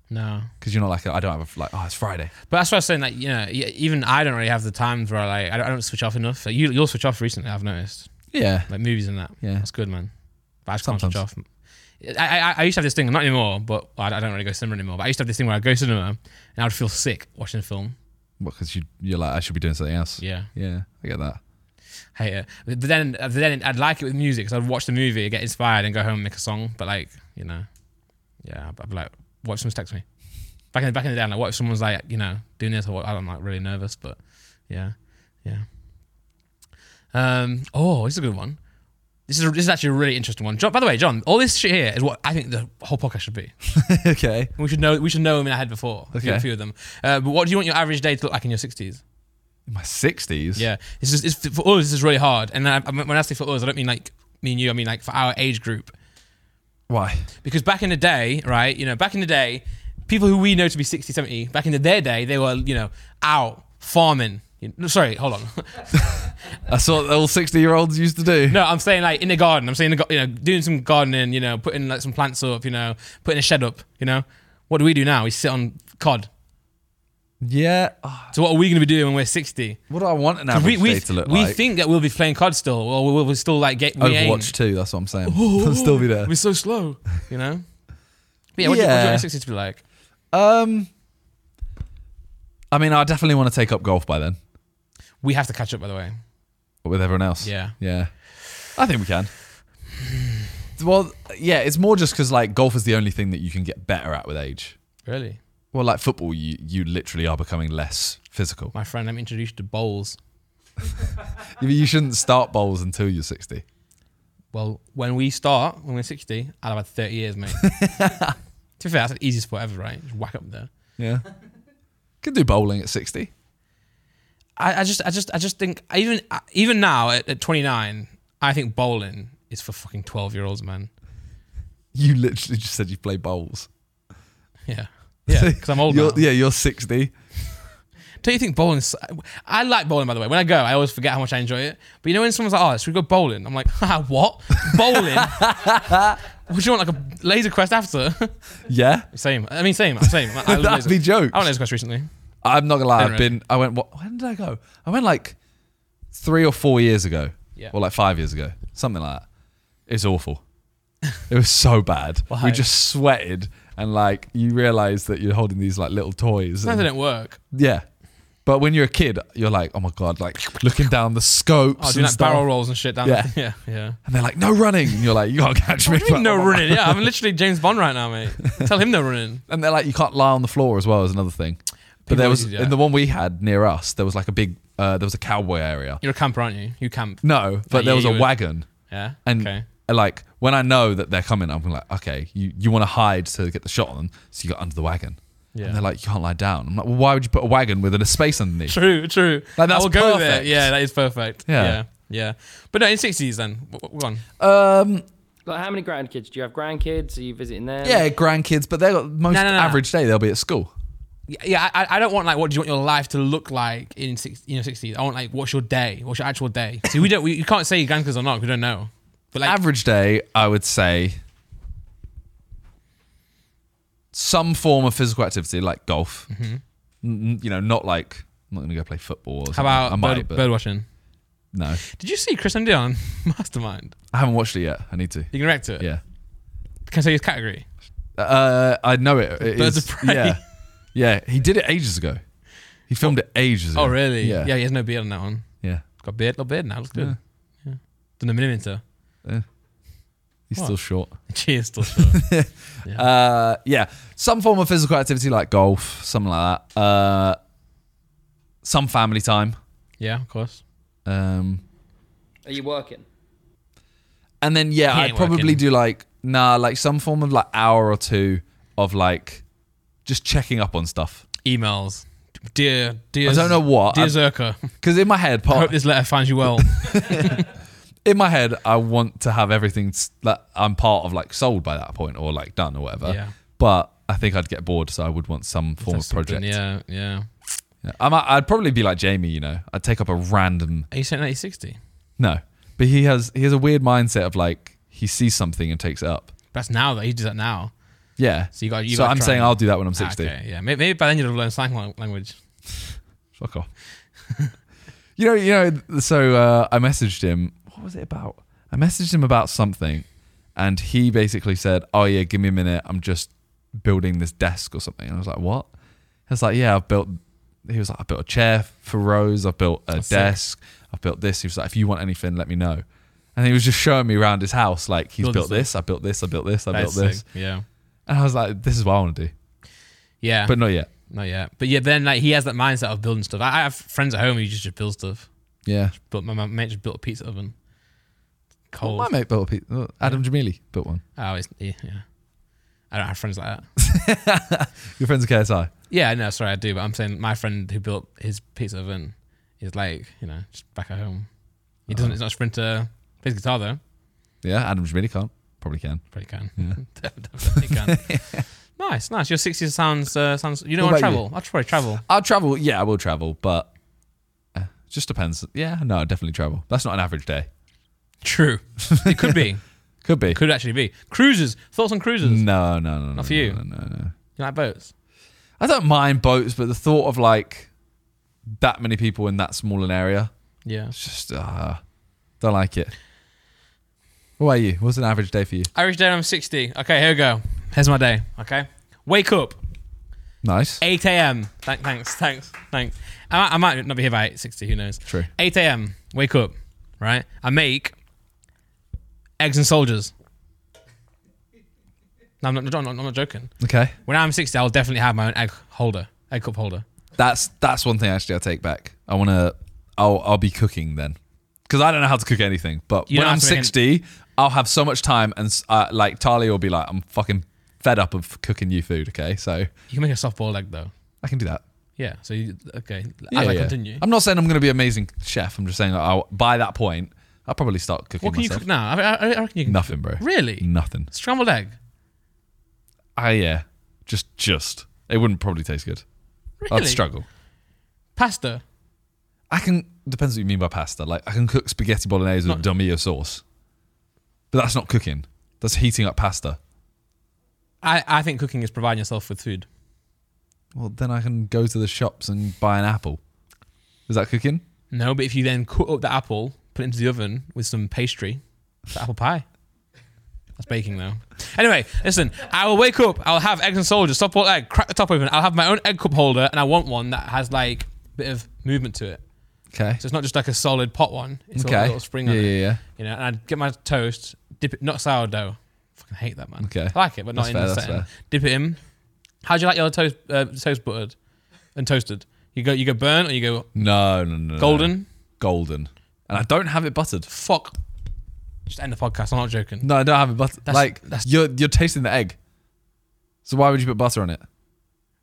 No, because you're not like I don't have a, like oh it's Friday. but that's what I was saying. Like you know, y- even I don't really have the times where I like I don't, I don't switch off enough. Like, you you'll switch off recently. I've noticed Yeah, like movies and that. Yeah. that's good, man. But I just can't switch Sometimes. off. I, I I used to have this thing, not anymore, but well, I I don't really go cinema anymore. But I used to have this thing where I go cinema and I would feel sick watching a film. because you you're like I should be doing something else. Yeah, yeah, I get that. hate it. But then, but then I'd like it with music because I'd watch the movie, get inspired, and go home and make a song. But like, you know, yeah, I'd be like, what if someone's text me? Back in back in the day, I'm like, what if someone's like, you know, doing this or what? I'm like really nervous, but yeah, yeah. Um. Oh, this is a good one. This is this is actually a really interesting one. John, by the way, John, all this shit here is what I think the whole podcast should be. okay, We should know we should know them in our head before. Okay. Okay. A few of them. Uh, but what do you want your average day to look like in your sixties? in my sixties. Yeah, it's just it's, for us. This is really hard. And I, I- when I say for us, I don't mean like me and you. I mean like for our age group. why? Because back in the day, right? You know, back in the day, people who we know to be 60, 70, back in their day, they were you know out farming. You- No, sorry, hold on. That's what all sixty year olds used to do. No, I'm saying like in the garden. I'm saying the, gar- you know doing some gardening. You know, putting like some plants up. You know, putting a shed up. You know, what do we do now? We sit on cod. Yeah, Ah, So what are we going to be doing when we're 60? what do I want an 'Cause average We we, day to look we like? think that we'll be playing cod still, or we'll, we'll still like get we aim. Overwatch too. That's what I'm saying. I'll still be there. We're so slow, you know. But yeah, what do you- what do you Yeah. want your 60s to be like? Um, I mean, I definitely want to take up golf by then. We have to catch up, by the way. But with everyone else. Yeah. Yeah. I think we can. well, yeah, it's more just because like golf is the only thing that you can get better at with age. Really? Well, like football, you, you literally are becoming less physical. My friend, I'm introduced to bowls. You shouldn't start bowls until you're 60. Well, when we start, when we're 60, I'll have had 30 years, mate. to be fair, that's the easiest sport ever, right? Just whack up there. Yeah. Could do bowling at 60. I, I just, I just, I just think even even now at, at 29, I think bowling is for fucking 12 year olds, man. You literally just said you play bowls. Yeah, yeah, because I'm old You're- now. Yeah, you're 60. Don't you think bowling? I like bowling, by the way. When I go, I always forget how much I enjoy it. But you know, when someone's like, "Oh, should we go bowling?" I'm like, "Haha, "What? Bowling? Would you want like a laser quest after?" Yeah. same. I mean, same. Same. I, I love That'd laser- be jokes. I went laser quest recently. I'm not gonna lie. Didn't I've really. been. I went. What, when did I go? I went like three or four years ago, Yeah. or like five years ago, something like that. It's awful. it was so bad. Why? We just sweated and like you realize that you're holding these like little toys. Sometimes it and- didn't work. yeah. But when you're a kid, you're like, oh my god, like looking down the scopes Oh, and doing like stuff. barrel rolls and shit. Down Yeah. yeah, yeah, yeah. and they're like, no running. And you're like, you can't catch me. What do you mean no running? Yeah, I'm literally James Bond right now, mate. Tell him no running. And they're like, you can't lie on the floor as well is another thing. But People there was usually do in that. the one we had near us, there was like a big, uh, there was a cowboy area. You're a camper, aren't you? You camp. No, but yeah, there was you a would- wagon, Yeah. and uh, okay. like when I know that they're coming, I'm like, okay, you, you want to hide to get the shot on them, so you got under the wagon. Yeah. And they're like, you can't lie down. I'm like, well, why would you put a wagon with a space underneath? True, true. Like, I that's will go there. perfect. Yeah, that is perfect. Yeah. Yeah. yeah, But no, in sixties then. W- w- Go on. Um, Like, how many grandkids do you have? Grandkids? Are you visiting them? yeah, grandkids, but they're most No, no, no. average day they'll be at school. Yeah, Yeah, I, I don't want like what do you want your life to look like in six, you know sixties. I want like what's your day? What's your actual day? See, we don't. We, you can't say your grandkids or not. 'cause We don't know. But like, average day, I would say some form of physical activity like golf. Mm-hmm. N- you know, not like I'm not going to go play football. Or how something. about I bird, might, but bird watching? no, Did you see Chris and Dion Mastermind? I haven't watched it yet. I need to. You can react to it. Yeah, Can I say his category? uh, I know it. it Birds is- of Prey. Yeah, yeah. He did it ages ago. He filmed it ages ago. Oh really? Yeah, Yeah, he has no beard on that one. yeah. Got beard, little beard now. Looks good. Yeah. Yeah. Done a millimeter. He's What? still short. Cheers, still short. Uh, yeah, some form of physical activity like golf, something like that. Uh, some family time. yeah, of course. Um, Are you working? And then yeah, He I'd ain't probably working. do like nah, like some form of like hour or two of like just checking up on stuff. Emails, dear, dear. I don't know what Oh. Dear Zerka, because in my head, I hope part, this letter finds you well. in my head, I want to have everything s- that I'm part of like sold by that point or like done or whatever. Yeah. But I think I'd get bored, so I would want some form of That's something, project. Yeah, yeah. Yeah. I might, I'd probably be like Jamie, you know. I'd take up a random Are you saying that he's 60? no, but he has he has a weird mindset of like he sees something and takes it up. That's now though. He does that now. Yeah. So you got. You so gotta I'm try saying and- I'll do that when Ah, I'm 60. Okay, yeah. Maybe, maybe by then you'll have learned sign lan- language. Fuck off. you know, you know. So uh, I messaged him. What was it about? I messaged him about something, and he basically said, "Oh yeah, give me a minute. I'm just building this desk or something." And I was like, "What?" He was like, "Yeah, I've built." He was like, "I built a chair for Rose. I've built a That's sick. desk. I've built this." He was like, "If you want anything, let me know." And he was just showing me around his house, like he's Build built this this, I built this, I built this, I That's built this, sick, Yeah. and I was like, "This is what I want to do," Yeah. but not yet. not yet. But yeah, then like he has that mindset of building stuff. I, I have friends at home who just, just build stuff. Yeah, But my, my mate just built a pizza oven. well, Cold. my mate built a piece. Adam Jamili built one. oh, it's, yeah, yeah. I don't have friends like that. Your friends at KSI. Yeah, no, sorry, I do, but I'm saying my friend who built his pizza oven is like, you know, just back at home. He Uh-huh. doesn't. He's not a sprinter. Plays guitar though. Yeah, Adam Jamili can't. Probably can. Probably can. Definitely can. Nice, nice. Your 60s sounds uh, sounds. You don't What want to about you? travel. I'll probably travel. I'll travel. Yeah, I will travel, but uh, just depends. Yeah, no, definitely travel. That's not an average day. True. It could be. Could be. could actually be. Cruises. Thoughts on cruises? no, no, no, no. for no, you. No, no, no. You like boats? I don't mind boats, but the thought of like that many people in that small an area, Yeah. it's just uh, don't like it. What about you? What's an average day for you? Irish day. I'm 60. Okay, here we go. Here's my day. Okay. Wake up. Nice. 8 a.m. Thank, thanks, thanks, thanks. I, might- I might not be here by 8.60, who knows? True. 8 a.m. Wake up, right? I make eggs and soldiers. No, I'm not, I'm not, I'm not joking. Okay. When I'm 60, I'll definitely have my own egg holder, egg cup holder. That's that's one thing actually I take back. I want to. I'll I'll be cooking then, because I don't know how to cook anything. But You when don't I'm have to make any- sixty, I'll have so much time, and s- uh, like Talia will be like, I'm fucking fed up of cooking you food. Okay, so You can make a soft boiled egg, though. I can do that. Yeah, so, you, okay, Yeah, as I yeah. continue. I'm not saying I'm going to be an amazing chef. I'm just saying that I'll, by that point, I'll probably start cooking What can you myself. cook now? I, I, I reckon you can Nothing, bro. Really? Nothing. Scrambled egg? Ah, yeah. Just just. It wouldn't probably taste good. Really? I'd struggle. Pasta? I can depends what you mean by pasta. Like I can cook spaghetti bolognese with Domio sauce, but that's not cooking. That's heating up pasta. I, I think cooking is providing yourself with food. Well, then I can go to the shops and buy an apple. Is that cooking? No, but if you then cut up the apple, put it into the oven with some pastry, it's apple pie. That's baking though. Anyway, listen, I will wake up, I'll have eggs and soldiers, soft boiled egg, crack the top open, I'll have my own egg cup holder, and I want one that has like a bit of movement to it. Okay. So it's not just like a solid pot one. It's got a okay. little spring yeah, on yeah, it. yeah. You know, and I'd get my toast, dip it not sourdough. Fucking hate that man. Okay. I like it, but not That's in fair, the that's setting. fair. Dip it in. How do you like your toast uh, toast buttered and toasted? You go you go burnt or you go No, no, no. no. golden? Golden. And I don't have it buttered. fuck. Just end the podcast. I'm not joking. No, I don't have it buttered. That's- like that's- you're you're tasting the egg. So why would you put butter on it?